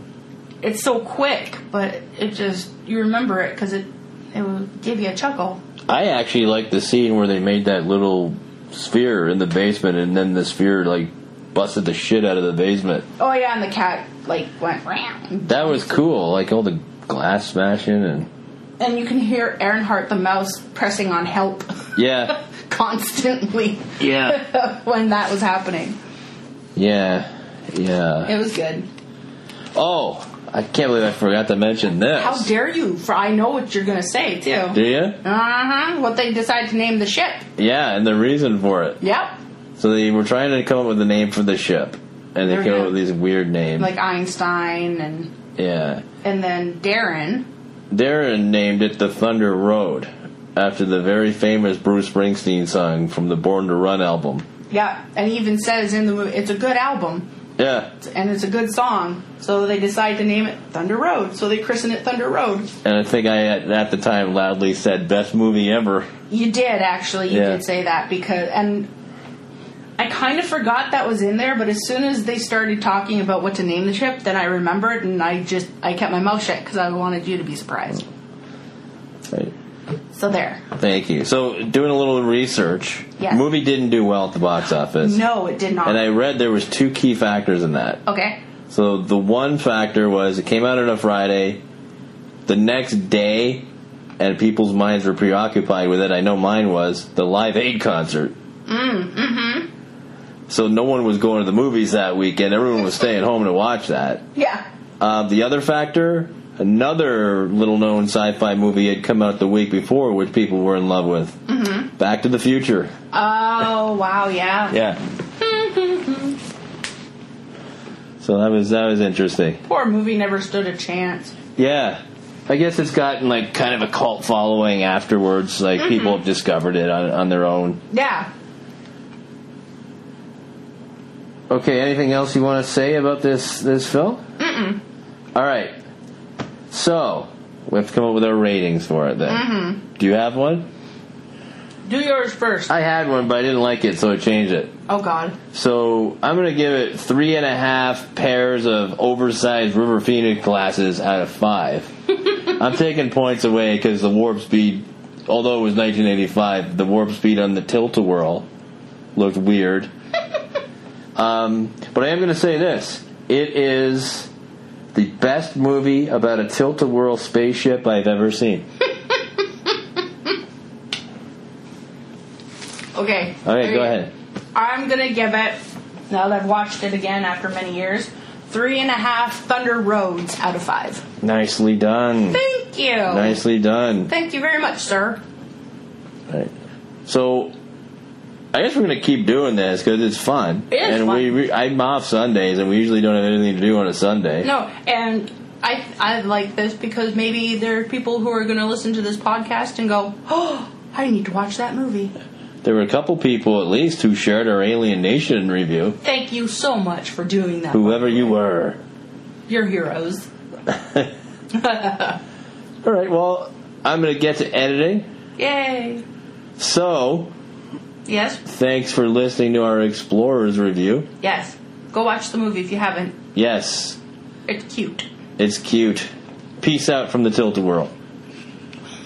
it's so quick but it just you remember it because it it will give you a chuckle I actually like the scene where they made that little sphere in the basement, and then the sphere like busted the shit out of the basement. oh yeah and the cat like went round That was cool. Like all the glass smashing and and you can hear earnhardt the mouse pressing on help yeah, constantly yeah, when that was happening. yeah, yeah. It was good. Oh, I can't believe I forgot to mention this. How dare you? For I know what you're gonna say Do too. you? Uh huh. What they decide to name the ship? Yeah, and the reason for it. Yep. So they were trying to come up with a name for the ship, and they They're came up gonna- with these weird names. Like Einstein and yeah, and then Darren. Darren named it the Thunder Road after the very famous Bruce Springsteen song from the Born to Run album. Yep. And he even says in the movie, it's a good album Yeah, and it's a good song. So they decide to name it Thunder Road. So they christen it Thunder Road. and I think I at, at the time loudly said best movie ever. You did actually. You Yeah. did say that because and I kind of forgot that was in there, but as soon as they started talking about what to name the ship, then I remembered and I just I kept my mouth shut because I wanted you to be surprised. Right. So there. Thank you. So, doing a little research, Yes. movie didn't do well at the box office. No, it did not. And I read there was two key factors in that. okay. So the one factor was it came out on a Friday. The next day, and people's minds were preoccupied with it. I know mine was the Live Aid concert. Mm, mm-hmm. So no one was going to the movies that weekend. Everyone was staying home to watch that. Yeah. Uh, the other factor, another little-known sci-fi movie had come out the week before, which people were in love with. Mm-hmm. Back to the Future. Oh wow. Yeah. Yeah. so that was that was interesting. Poor movie never stood a chance. Yeah. I guess it's gotten like kind of a cult following afterwards. Like people have discovered it on, on their own. Yeah. Okay, anything else you want to say about this this film? Mm-mm. All right. So we have to come up with our ratings for it then. Mm-hmm. Do you have one? Do yours first. I had one, but I didn't like it, so I changed it. oh God. So I'm gonna give it three and a half pairs of oversized River Phoenix glasses out of five. I'm taking points away because the warp speed, although it was 1985, the warp speed on the tilt a whirl looked weird. um, but I am gonna say this: it is the best movie about a tilt a whirl spaceship I've ever seen. Okay. All right, Here go you- ahead. I'm gonna give it. Now that I've watched it again after many years, three and a half Thunder Roads out of five. Nicely done. Thank you. Nicely done. Thank you very much, sir. Right. So, I guess we're gonna keep doing this because it's fun. It is and fun. we, we I'm off Sundays, and we usually don't have anything to do on a Sunday. No, and I I like this because maybe there are people who are gonna listen to this podcast and go, oh, I need to watch that movie. There were a couple people at least who shared our Alien Nation review. Thank you so much for doing that. Whoever you were. You're heroes. All right. Well, I'm gonna get to editing. Yay. So, Yes. thanks for listening to our Explorers review. Yes. Go watch the movie if you haven't. Yes, It's cute. it's cute. Peace out from the Tilt a Whirl.